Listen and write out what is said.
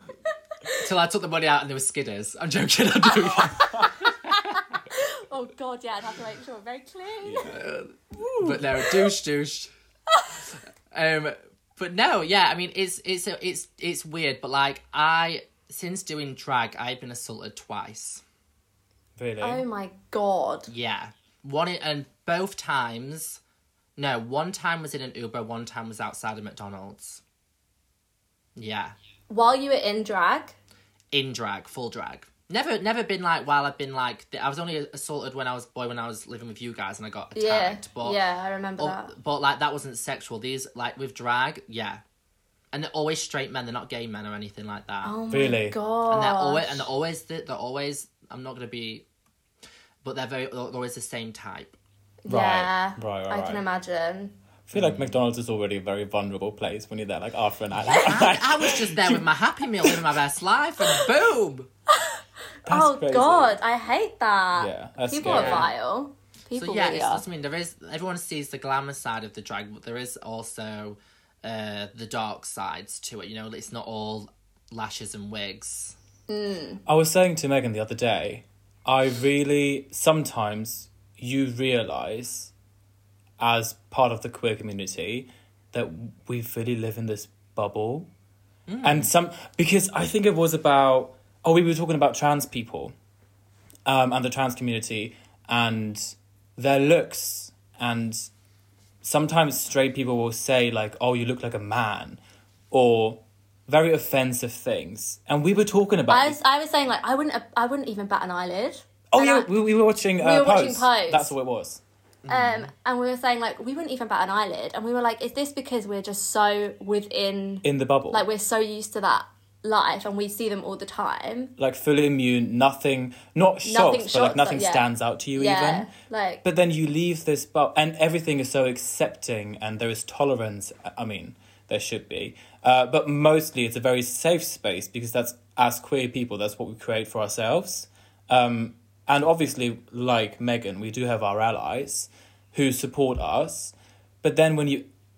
Till I took the money out and there were skidders. I'm joking. I do. oh god, yeah, I'd have to make sure I'm very clean. but no, douche, douche. um, but no, yeah. I mean, it's it's it's it's weird, but like I since doing drag, I've been assaulted twice. really? Oh my god. Yeah, one in, and both times. No, one time was in an Uber, one time was outside of McDonald's. Yeah, While you were in drag, in drag, full drag. Never, never been like while I've been like th- I was only assaulted when I was boy when I was living with you guys and I got attacked. yeah, but yeah, I oh, remember But, that. but like that wasn't sexual. These like with drag, yeah, and they're always straight men. They're not gay men or anything like that. Oh my Really? god. and they're always and they're always they're, they're always. I'm not gonna be, but they're very they're always the same type. yeah, Right, right, right, I can right. imagine. I feel like McDonald's is already a very vulnerable place when you're there, like, after an hour. I was just there with my happy meal, living my best life, and boom. That's oh crazy. god, I hate that. Yeah, that's People scary. are vile. People So yeah, really it's are. just, I mean, there is everyone sees the glamour side of the drag, but there is also uh, the dark sides to it. You know, it's not all lashes and wigs. I was saying to Megan the other day, I really sometimes you realize as part of the queer community that we really live in this bubble. And some because I think it was about oh we were talking about trans people um, and the trans community and their looks and sometimes straight people will say like oh you look like a man or very offensive things and we were talking about I these was, I was saying like I wouldn't uh, I wouldn't even bat an eyelid. Oh And yeah, Mm. I- we, we were watching. Uh, were watching Pose. Pose. That's what it was. Um, and we were saying like we wouldn't even bat an eyelid, and we were like, is this because we're just so within, In the bubble, like like, we're so used to that life, and we see them all the time. fully immune, nothing, not shocked, but shocks, like but nothing yeah. stands out to you Yeah, even. like But then you leave this bubble, and everything is so accepting, and there is tolerance. I- I mean, there should be, uh, but mostly it's a very safe space because that's as queer people, that's what we create for ourselves. Um, and obviously, like Megan, we do have our allies who support us. But then when you